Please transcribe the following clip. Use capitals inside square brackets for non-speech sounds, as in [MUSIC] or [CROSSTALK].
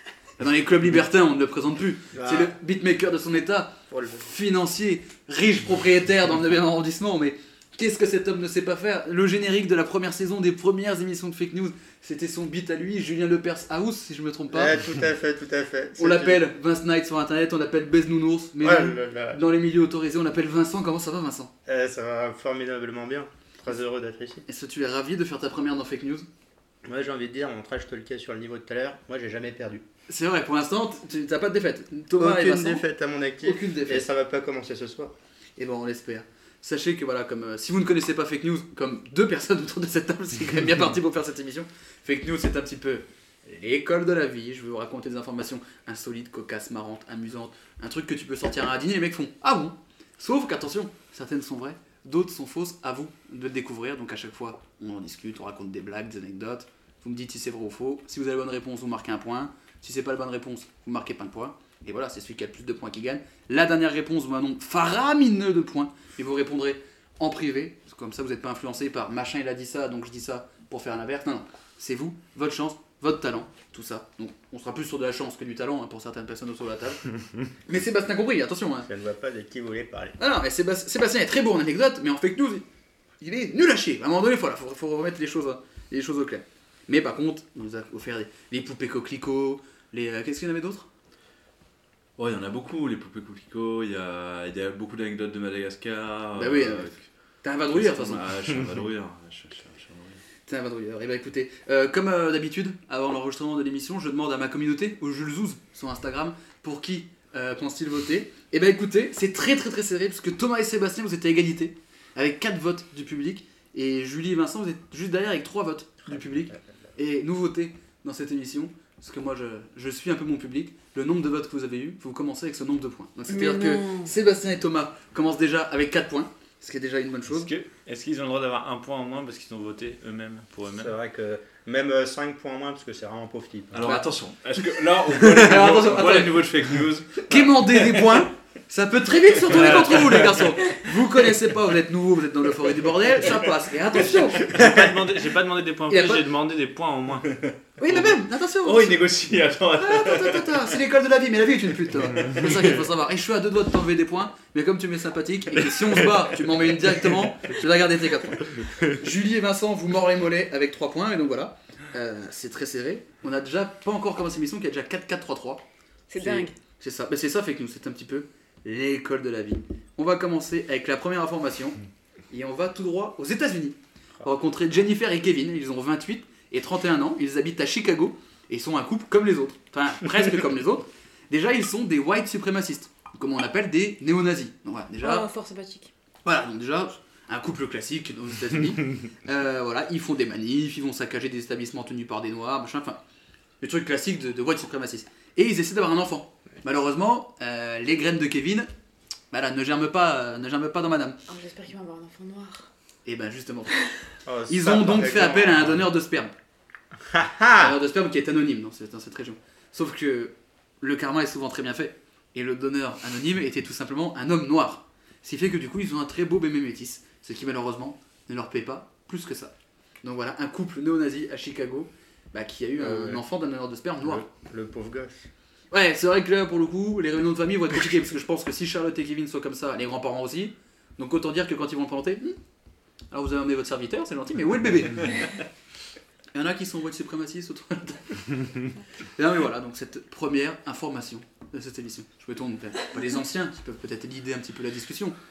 Dans les clubs libertins, on ne le présente plus. Bah. Ah. C'est le beatmaker de son état, financier, riche propriétaire dans le 9e arrondissement. Mais qu'est-ce que cet homme ne sait pas faire Le générique de la première saison des premières émissions de Fake News, c'était son beat à lui, Julien Lepers House, si je me trompe pas. Ouais, tout à fait, tout à fait. on l'appelle Vince Knight sur internet, on l'appelle Baise Nounours, mais Ouais, nous, là, là. dans les milieux autorisés, on l'appelle Vincent. Comment ça va, Vincent Eh, ça va formidablement bien. Très heureux d'être ici. Est-ce que tu es ravi de faire ta première dans Fake News Moi, j'ai envie de dire, on trash talkait sur le niveau de tout à l'heure. Moi, j'ai jamais perdu. C'est vrai, pour l'instant, tu n'as pas de défaite. Thomas et Aucune Vincent, défaite à mon actif. aucune défaite. Et ça va pas commencer ce soir. Et bon, Eh ben, on l'espère. Sachez que voilà, comme euh, si vous ne connaissez pas Fake News, comme deux personnes autour de cette table, [LAUGHS] c'est quand même bien parti pour faire cette émission. Fake News, c'est un petit peu l'école de la vie. Je veux vous raconter des informations insolites, cocasses, marrantes, amusantes, un truc que tu peux sortir à un dîner, les mecs font ah bon. Sauf qu'attention, certaines sont vraies, d'autres sont fausses. À vous de le découvrir. Donc à chaque fois, on en discute, on raconte des blagues, des anecdotes. Vous me dites si c'est vrai ou faux. Si vous avez la bonne réponse, vous marquez un point. Si c'est pas la bonne réponse, vous marquez pas de point. Et voilà, c'est celui qui a le plus de points qui gagne. La dernière réponse ou un nombre faramineux de points. Et vous répondrez en privé. Parce que Comme ça, vous n'êtes pas influencé par machin, il a dit ça, donc je dis ça pour faire l'inverse. Non, non. C'est vous, votre chance, votre talent, tout ça. Donc on sera plus sur de la chance que du talent hein, pour certaines personnes autour de la table. Mais Sébastien a compris, attention. hein. Ça ne va pas de qui voulait parler. Non, non, mais Sébastien, Sébastien est très bon en anecdote, mais en fake news, il est nul à chier. À un moment donné, il faut, faut remettre les choses, les choses au clair. Mais par contre, il nous a offert des, les poupées coquelicots, les. euh, Qu'est-ce qu'il y en avait d'autres Ouais, il y en a beaucoup, les poupées coquelicots, il y a, il y a beaucoup d'anecdotes de Madagascar. Bah oui, euh, T'as un vadrouilleur, de toute façon. [LAUGHS] hein, Ah, je suis un vadrouilleur. je suis- je suis- je suis un vadrouilleur. C'est un vadrouilleur. Et bah écoutez, euh, comme euh, d'habitude, avant l'enregistrement de l'émission, je demande à ma communauté, au Jules Zouz, sur Instagram, pour qui euh, pense-t-il voter. Et bah écoutez, c'est très très très serré, parce que Thomas et Sébastien, vous étiez à égalité, avec 4 votes du public, et Julie et Vincent, vous êtes juste derrière avec 3 votes du public. Et nouveauté dans cette émission, parce que moi je, je suis un peu mon public, le nombre de votes que vous avez eu, vous commencez avec ce nombre de points. Donc c'est-à-dire que Sébastien et Thomas commencent déjà avec 4 points, ce qui est déjà une bonne chose. Est-ce que- est-ce qu'ils ont le droit d'avoir un point en moins parce qu'ils ont voté eux-mêmes pour C'est eux-mêmes vrai que même 5 points moins, parce que c'est vraiment pauvre [LAUGHS] type. Alors Bah. attention, est-ce que là [LAUGHS] on voit les Alors, nouveaux- attention, on voit les attendez. nouveaux de fake news quémander des points. Ça peut très vite se retourner contre vous, les garçons. Vous connaissez pas, vous êtes nouveau, vous êtes dans le forêt du bordel, ça passe. Mais attention J'ai pas demandé- j'ai pas demandé des points en Il a plus, pas- j'ai demandé des points en moins. Oui, mais même, attention Oh, il négocie, attends. Ah, attends, attends, attends, C'est l'école de la vie, mais la vie est une pute. hein. C'est ça qu'il faut savoir. Et je suis à deux doigts de t'enlever des points, mais comme tu m'es sympathique, et que si on se bat, tu m'en mets une directement, je vais garder tes 4 points. Julie et Vincent vous mordent les mollets avec 3 points, et donc voilà. Euh, c'est très serré. On a déjà pas encore commencé l'émission, qui a déjà 4-4-3-3. C'est dingue. C'est ça, mais c'est ça fait que nous, c'est un petit peu l'école de la vie. On va commencer avec la première information et on va tout droit aux États-Unis. Rencontrer Jennifer et Kevin, ils ont 28 et 31 ans, ils habitent à Chicago et ils sont un couple comme les autres, enfin [LAUGHS] presque comme les autres. Déjà, ils sont des white suprémacistes, comme on appelle des néo-nazis. Donc voilà, déjà, Oh, fort sympathique. voilà, donc déjà, un couple classique aux États-Unis. Euh, voilà, ils font des manifs, ils vont saccager des établissements tenus par des noirs, machin, enfin, le truc classique de, de white supremaciste. Et ils essaient d'avoir un enfant. Malheureusement, euh, les graines de Kevin, voilà, ne germent pas, euh, ne germent pas dans Madame. Oh, J'espère qu'il va avoir un enfant noir. Et ben justement, Oh, ils ça, ont donc fait parfaitement. appel à un donneur [LAUGHS] de sperme. Un donneur de sperme qui est anonyme dans cette, dans cette région. Sauf que le karma est souvent très bien fait. Et le donneur anonyme était tout simplement un homme noir. Ce qui fait que du coup, ils ont un très beau bébé métis. Ce qui malheureusement ne leur paie pas plus que ça. Donc voilà, un couple néo-nazi à Chicago bah, qui a eu Euh, un enfant d'un donneur de sperme noir. Le, le pauvre gosse. Ouais, c'est vrai que là, pour le coup, les réunions de famille vont être compliquées parce que je pense que si Charlotte et Kevin sont comme ça, les grands-parents aussi. Donc autant dire que quand ils vont le planter, Hmm, alors vous avez emmené votre serviteur, c'est gentil, mais où est le bébé [LAUGHS] Il y en a qui sont voix de suprémacistes autour de la table. Et [LAUGHS] Non mais voilà, donc cette première information de cette émission. Je me [LAUGHS] tourne vers les anciens qui peuvent peut-être guider un petit peu la discussion. Mm.